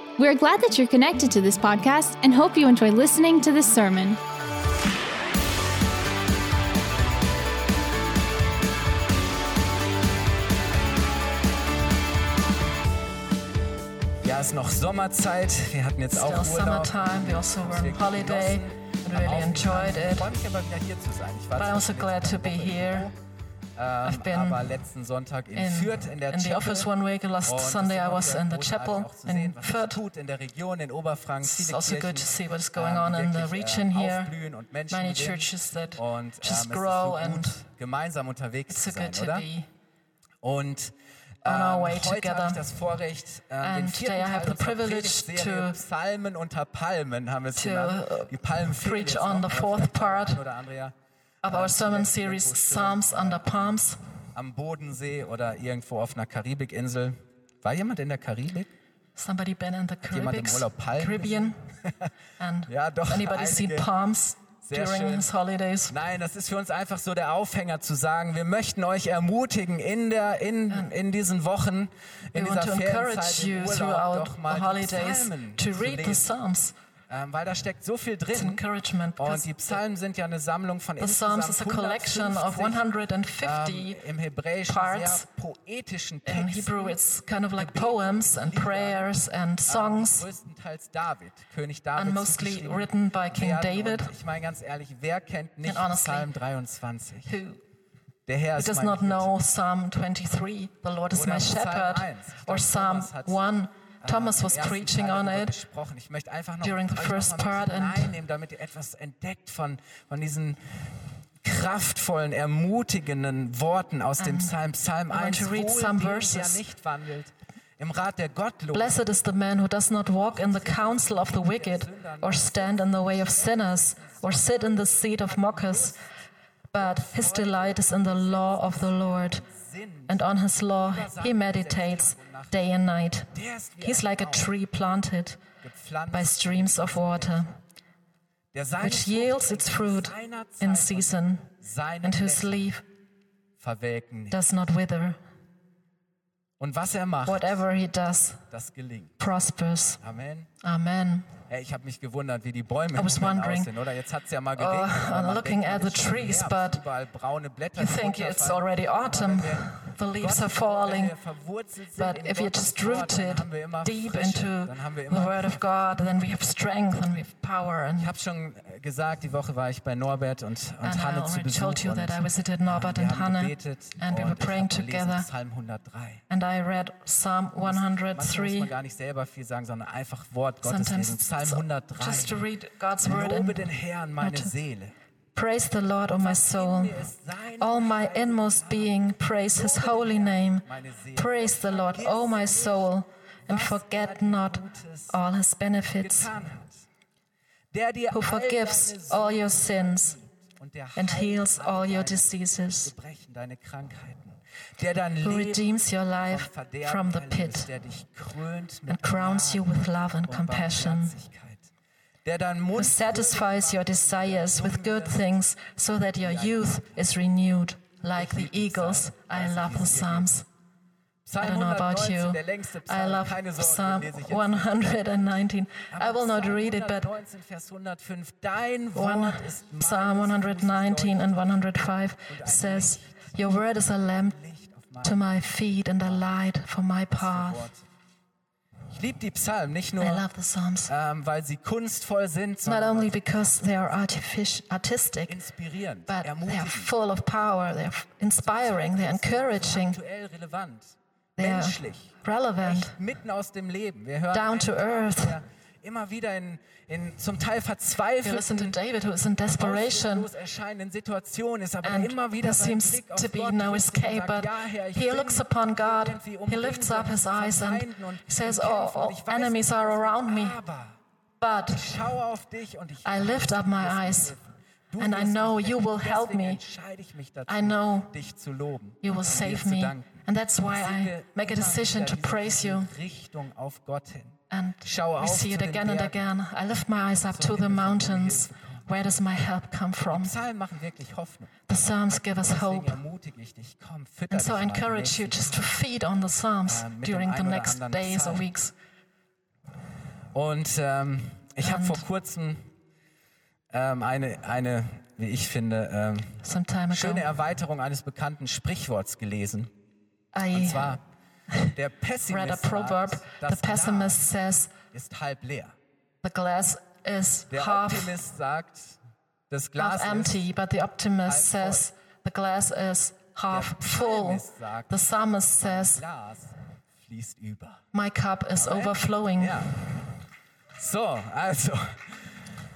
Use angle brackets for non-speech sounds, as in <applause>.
We are glad that you're connected to this podcast and hope you enjoy listening to this sermon. Ja, es ist noch Sommerzeit. Wir hatten jetzt Still auch Urlaub. summertime. We also were on Wir holiday. genossen, and haben Really enjoyed aufgepasst. it. Ich freue mich aber wieder hier zu sein. Ich war But I'm zwar also letzte glad to be Woche im here. I've Büro, been ähm, aber letzten Sonntag in, in- Fürth in der in the Chapel. office one week. Last Und es ist Sunday I immer was wieder in the großartig chapel auch zu in sehen, was sich Fürth. tut in der Region, in Oberfranken. It's Viele also good Kirchen, to see what's going ähm, on die in the wirklich, region ähm, here. aufblühen und Menschen Many gewinnen. churches that und, ähm, just es ist grow so gut, and gemeinsam unterwegs It's zu so sein, good to oder? be. Und on our ähm, Oh way heute habe together. ich das Vorrecht, ähm, den And vierten today I have Teil the unserer privilege Predigtserie to Psalmen unter Palmen haben wir es to, genannt. uh, Die Palmen fehlen preach jetzt on noch, the aber fourth vielleicht hat der part ein oder andere ja Of our sermon series, Psalms Under Palms. am Bodensee oder irgendwo auf einer Karibikinsel. War jemand in der Karibik? Somebody been in the jemand im Caribbean? Urlaub Palmen Caribbean. And Ja, doch, anybody seen einige. palms Sehr during schön. his holidays? Nein, das ist für uns einfach so der Aufhänger zu sagen, wir möchten euch ermutigen in, der, in, in diesen Wochen, in We want dieser to encourage Ferienzeit you im Urlaub throughout doch the mal die holidays Psalmen to zu read the lesen, Psalms. ähm, weil da steckt so viel It's drin. encouragement. because Und die Psalmen sind ja eine Sammlung von The Psalms is a collection of 150, 150. ähm, im Hebräischen parts. sehr poetischen In Texten, Hebrew, um, it's kind of like poems and prayers and songs, Ähm, größtenteils David, König and David mostly written by King David, Und ich meine ganz ehrlich, wer kennt nicht And honestly, Psalm 23? who Der Herr ist does mein not Hirte. know Psalm 23, the Lord is Oder my Psalm shepherd, 1. Ich or glaube, Psalm Thomas hat, 1. Äh, Thomas im was ersten preaching Teil on darüber it. gesprochen. Ich möchte einfach noch during the euch noch mal first ein bisschen part and- reinnehmen, damit ihr etwas entdeckt von, von diesen kraftvollen, ermutigenden Worten aus dem Psalm. Psalm Mhm. I want 1, to read Wohl some dem, verses. der nicht wandelt, im Rat der Gottlosen. Blessed is the man who does not walk in the counsel of the wicked, or stand in the way of sinners, or sit in the seat of mockers, but his delight is in the law of the Lord, and on his law he meditates day and night. Der ist wie He's ein like a Baum, tree planted by gepflanzt, streams of water, der seine which Frucht yields its fruit seiner Zeit in und season, seinen and whose Blättern leaf verwelken nicht. does not wither. Und was er macht, Whatever he does das gelingt. prospers. Amen. Amen. Hey, ich habe mich gewundert, wie die Bäume I was im Moment wondering, uh, aussehen, oder? Jetzt hat's ja mal geregnet. I'm aber man looking denkt, at the es ist schon trees, Herbst, but überall braune Blätter. You die think it's runterfallen. already autumn, the leaves are falling. But if you just root it deep into the Word of God, then we have strength and we have power. Ich And, habe schon äh, gesagt, die Woche war ich bei Norbert und, und and I Hanne zu already Besuch told you und that I visited Norbert wir and haben Hannah, gebetet and we und were ich praying hab gelesen, together. Psalm 103. And I read Psalm Manchmal muss 103. man gar nicht selber viel sagen, sondern einfach Wort Gottes Sometimes lesen. it's Psalm just to 103. read God's Word Lobe and den Herrn, meine Warte. Seele. praise the Lord, O my soul. Mir ist sein All my inmost being, praise His holy name. Praise the Lord, O my soul, and forget not all His benefits, getan hat. Der dir who all deine forgives Sünden all your sins und der and heilt heals alle all your deine diseases. Gebrechen, deine Krankheiten, der dein who Leben redeems your vom life Verderben from the erlöst, pit der dich krönt mit and crowns you Gnaden with love and und compassion, Barmherzigkeit, der dein who Mund satisfies your desires with good things so that your youth is renewed like the eagles. I love the Psalms. I Psalm don't know about 119, you. der längste I Psalm, love keine Sorge, Psalm den lese ich jetzt 119. Aber I will not Psalm read it, but 119, Vers 105, dein one, Wort ist mein Psalm 119 and 105 says, Your word is a lamp Licht auf meinem to my feet and a light for my path. Wort. Ich liebe die Psalmen, nicht I nur, love the Psalms. ähm, weil sie kunstvoll sind, not sondern only because they are artific- artistic, inspirierend, but they are ermutigend, full of power, they're f- inspiring, they're encouraging, aktuell relevant, they're menschlich, relevant, mitten aus dem Leben. Wir hören down to einen, earth. der immer wieder in, in zum Teil You verzweifelten, listen to David, who is in desperation, hoffnungslos erscheinenden Situationen ist, aber and immer wieder there sein seems Blick auf to be Gott no richtet und escape, sagt, but "Ja, Herr, ich he bin looks upon God, irgendwie he umringt lifts up von his eyes and Feinden und ich says, bin Oh, Kämpfer und all ich weiß, enemies are around me, aber but schaue auf dich und ich I lift up my eyes, Du and I wirst mich know you retten. will help Deswegen me. entscheide ich mich dazu, I know dich zu loben. you will und dir save zu me. danken. And that's why Sehen wir I make immer a decision wieder to diese praise you. Richtung auf Gott hin. And Schaue we auf see zu it den again and Bergen, again. I lift my eyes up to the mountains Where does my help come from? Psalmen machen wirklich Hoffnung. The Psalms give us Deswegen hope. ermutige ich dich, komm, fütter And so dich I mal die encourage nächsten you just to feed on the Psalms Ah, mit dem during the einen oder next anderen days or Psalm. weeks. Und ähm, ich habe Und- vor kurzem ähm, eine, eine, wie ich finde, ähm, Some time schöne ago, Erweiterung eines bekannten Sprichworts gelesen. Und I zwar, der Pessimist <laughs> read a proverb. sagt, The das pessimist says, Glas ist halb leer. the glass is Der half, Optimist sagt, das Glas half ist empty, but the optimist halb voll. says, the glass is half Der full. Psalmist sagt, The psalmist says, Glas fließt über. my cup is overflowing. Ja. So, also,